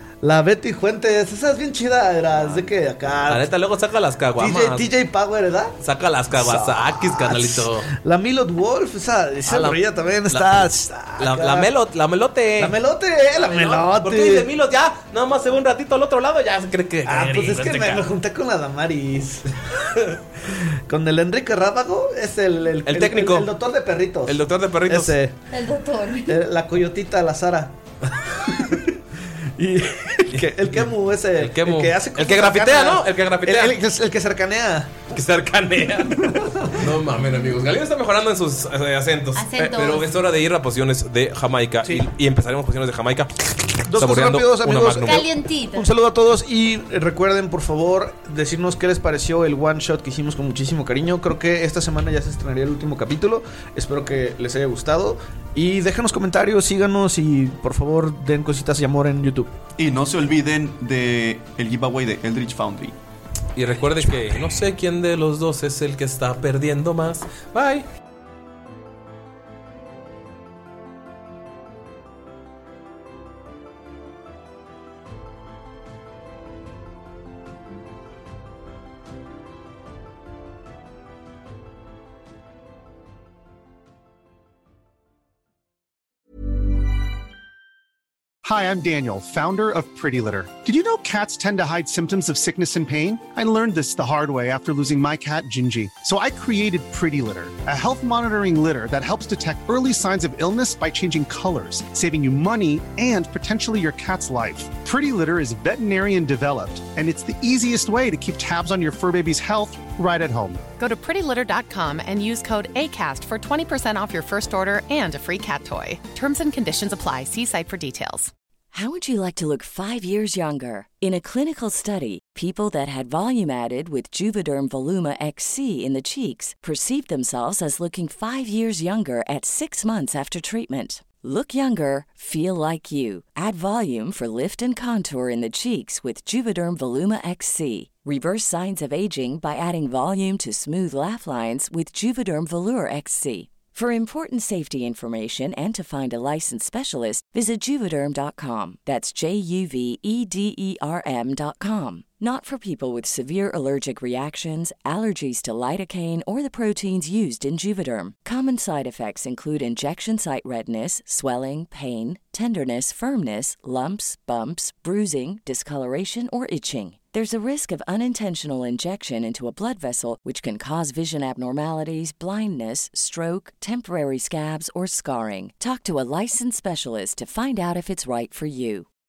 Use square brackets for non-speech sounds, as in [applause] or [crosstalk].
La Betty Fuentes, esa es bien chida, era es de que Ah, La acá. neta, luego saca las caguamas. DJ, DJ Power, ¿verdad? Ah, Saca las kawasakis, canalito. La Milot Wolf, esa, esa Ah, la- morrilla también la- está. está La, acá. la, melo- la melote. La melote, eh, la melote. ¿Por qué dice milos? Ya, nada más se ve un ratito al otro lado, ya se cree que. Ah, pues es que me, me junté con la Damaris. [laughs] con el Enrique Rábago, es el, el, El técnico. El, el doctor de perritos. El doctor de perritos. Ese. El doctor. Eh, la coyotita, la [laughs] Sara. y el que, el Kemu ese. El, Kemu. que hace El que grafitea, cercanas. ¿no? El que grafitea. El, el que- el que cercanea. Que se [laughs] arcanea. no mamen, amigos. Galindo está mejorando en sus eh, Acentos. acentos. Eh, Pero es hora de ir a pociones de Jamaica. Y, y empezaremos pociones de Jamaica. Dos cosas saboreando rápidos, una amigos. Magnum. Calientito. Un saludo a todos y eh, recuerden, por favor, decirnos qué les pareció el one shot que hicimos con muchísimo cariño. Creo que esta semana ya se estrenaría el último capítulo. Espero que les haya gustado. Y déjenos comentarios, síganos y por favor den cositas y amor en YouTube. Y no se olviden de el giveaway de Eldritch Foundry. Y recuerde que no sé quién de los dos es el que está perdiendo más. Bye. Hi, I'm Daniel, founder of Pretty Litter. Did you know cats tend to hide symptoms of sickness and pain? I learned this the hard way after losing my cat, Gingy. So I created Pretty Litter, a health monitoring litter that helps detect early signs of illness by changing colors, saving you money and potentially your cat's life. Pretty Litter is veterinarian developed, and it's the easiest way to keep tabs on your fur baby's health right at home. Go to prettylitter.com and use code ACAST for 20% off your first order and a free cat toy. Terms and conditions apply. See site for details. How would you like to look five years younger? In a clinical study, people that had volume added with Juvederm Voluma XC in the cheeks perceived themselves as looking five years younger at six months after treatment. Look younger, feel like you. Add volume for lift and contour in the cheeks with Juvederm Voluma XC. Reverse signs of aging by adding volume to smooth laugh lines with Juvederm Volure XC. For important safety information and to find a licensed specialist, visit juvederm.com. That's J U V E D E R M.com. Not for people with severe allergic reactions, allergies to lidocaine, or the proteins used in Juvederm. Common side effects include injection site redness, swelling, pain, tenderness, firmness, lumps, bumps, bruising, discoloration, or itching. There's a risk of unintentional injection into a blood vessel, which can cause vision abnormalities, blindness, stroke, temporary scabs, or scarring. Talk to a licensed specialist to find out if it's right for you.